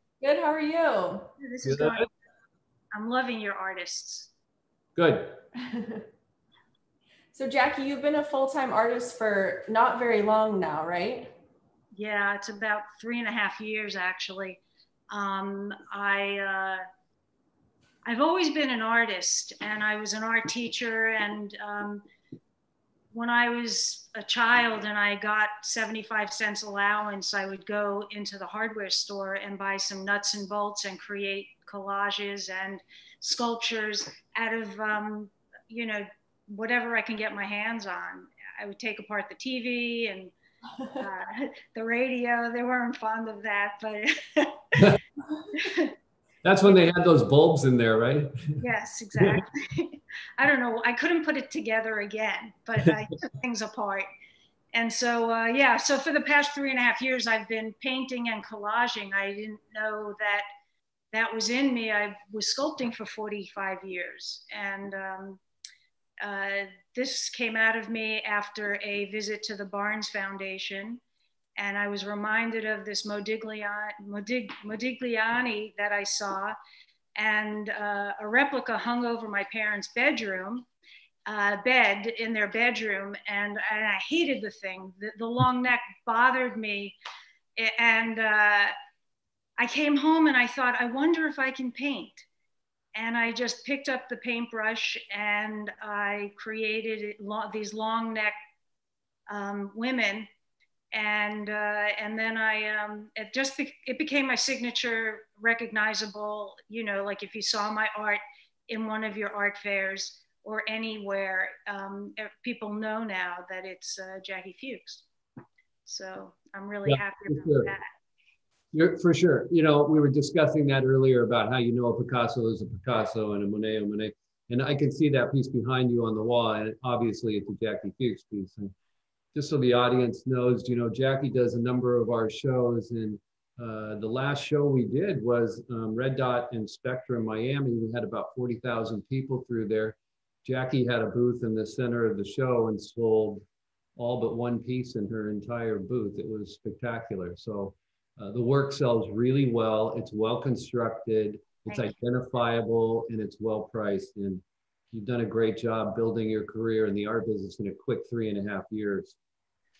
Good. How are you? This is going. I'm loving your artists. Good. so, Jackie, you've been a full time artist for not very long now, right? Yeah, it's about three and a half years actually. Um, I uh, I've always been an artist, and I was an art teacher. And um, when I was a child and I got 75 cents allowance, I would go into the hardware store and buy some nuts and bolts and create collages and sculptures out of, um, you know, whatever I can get my hands on. I would take apart the TV and uh, the radio. They weren't fond of that, but. That's when they had those bulbs in there, right? Yes, exactly. I don't know. I couldn't put it together again, but I took things apart. And so, uh, yeah, so for the past three and a half years, I've been painting and collaging. I didn't know that that was in me. I was sculpting for 45 years. And um, uh, this came out of me after a visit to the Barnes Foundation. And I was reminded of this Modigliani, Modig, Modigliani that I saw, and uh, a replica hung over my parents' bedroom. Uh, bed in their bedroom, and, and I hated the thing. The, the long neck bothered me, and uh, I came home and I thought, I wonder if I can paint. And I just picked up the paintbrush and I created these long neck um, women. And, uh, and then I, um, it just, be- it became my signature recognizable, you know, like if you saw my art in one of your art fairs or anywhere, um, people know now that it's uh, Jackie Fuchs. So I'm really yeah, happy about sure. that. You're, for sure. You know, we were discussing that earlier about how you know a Picasso is a Picasso and a Monet a Monet. And I can see that piece behind you on the wall. And obviously, it's a Jackie Fuchs piece. And just so the audience knows, you know, Jackie does a number of our shows. And uh, the last show we did was um, Red Dot and Spectrum Miami. We had about 40,000 people through there. Jackie had a booth in the center of the show and sold all but one piece in her entire booth. It was spectacular. So uh, the work sells really well. It's well constructed. It's identifiable and it's well priced. And you've done a great job building your career in the art business in a quick three and a half years.